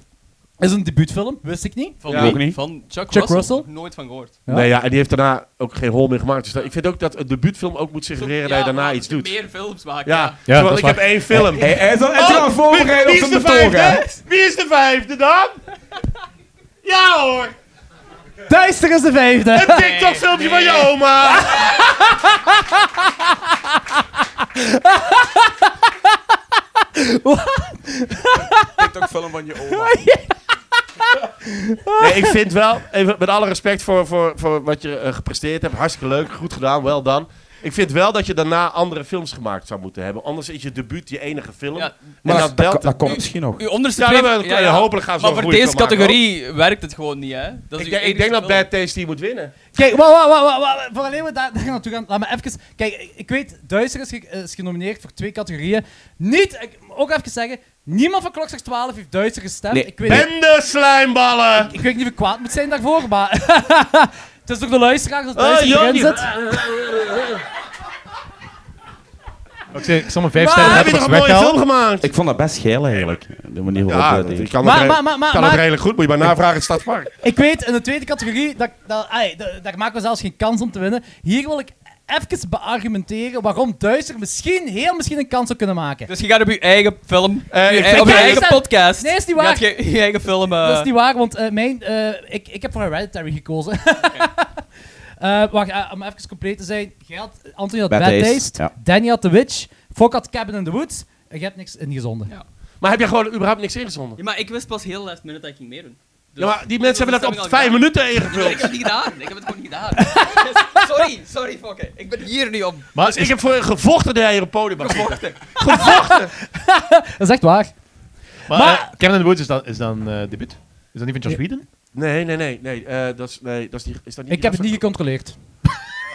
is een debuutfilm, wist ik niet. Van Ja, wie? ook niet. Van Chuck, Chuck Russell? Russell? Nooit van gehoord. Ja. Nee, ja, en die heeft daarna ook geen hol meer gemaakt. Dus dat- ik vind ook dat een debuutfilm ook moet suggereren dat je daarna maar iets doet. Meer films maken. Ja, Ja. Ja, terwijl dat is ik heb één film. Hey, hij is al hij is al aan het Oh, wie, voorbereiden op wie is zijn de betoog, hè. vijfde? Wie is de vijfde dan? Ja hoor, Duister is de vijfde. een TikTok filmpje van je oma. TikTok-film van je oma. Nee, ik vind wel, even met alle respect voor, voor, voor wat je eh, gepresteerd hebt, hartstikke leuk, goed gedaan, wel dan. Ik vind wel dat je daarna andere films gemaakt zou moeten hebben. Anders is je debuut je enige film. Ja. en Maar dat dat, belt... dat, dat komt misschien nog. Uw onderste Ja, twee- maar- hopelijk gaan ze Maar wel voor een deze goede film categorie werkt het gewoon niet, hè? Dat ik is denk, uw ik enige denk dat film. Bad Taste die moet winnen. Kijk, wauw, wauw, wauw, wauw, wauw. Voor alleen we daar, daar naartoe gaan, laat me even... Kijk, ik- ik weet, Duister is, ge- is genomineerd voor twee categorieën. Niet, ik, ook even zeggen, niemand van Klokslag 12 heeft Duister gestemd. Nee. Ik weet Ben de slijmballen! Ik weet niet of ik kwaad moet zijn daarvoor, maar... het is ook de luisteraar dat Oh, Duister erin Jordi. zit. Ik zeg, ik zal mijn vijf Maar sterren heb je hebben toch een als mooie film weghalen. gemaakt? Ik vond dat best geil eigenlijk. De manier waarop ja, dat dat- deed. ik kan, Maar- het, re- maar- maar- maar- kan maar- het redelijk goed. Moet je maar navragen in Stadspark. Ik weet, in de tweede categorie, dat, dat, ai, da- daar maken we zelfs geen kans om te winnen. Hier wil ik even beargumenteren waarom Duister misschien, heel misschien een kans zou kunnen maken. Dus je gaat op je eigen film, Eh, ik je- vind- op je Nee, eigen is dat- podcast. Nee, is niet je waar. gaat je, je eigen film. eh, Dat is niet waar, want eh, mijn, eh, ik, ik heb voor Hereditary gekozen. Eh, wacht, eh, om even compleet te zijn. Jij had, Anthony had Bad, Bad Taste, Taste, ja. Danny had The Witch, Fok had Cabin in the Woods. en Je hebt niks eh, ingezonden. Ja. Maar heb je gewoon überhaupt niks ingezonden? Ja, maar ik wist pas heel last minute dat ik ging meedoen. Dus- Ja, maar die mensen hebben dat heb op ik al vijf gedaan. minuten Nee, ik ingevuld. heb het niet gedaan. Ik heb het gewoon niet gedaan. sorry, sorry, fucker. Ik ben hier nu op. Maar Dus ik heb voor gevochten dat jij hier op het podium mag zitten. Dat is echt waar. maar, maar- eh, Cabin in the Woods is dan, is dan eh, debuut? Is dat niet van Josh Whedon? Nee, nee, nee. nee, eh, dat is, nee dat is, niet, is dat niet Ik heb het die niet gecontroleerd.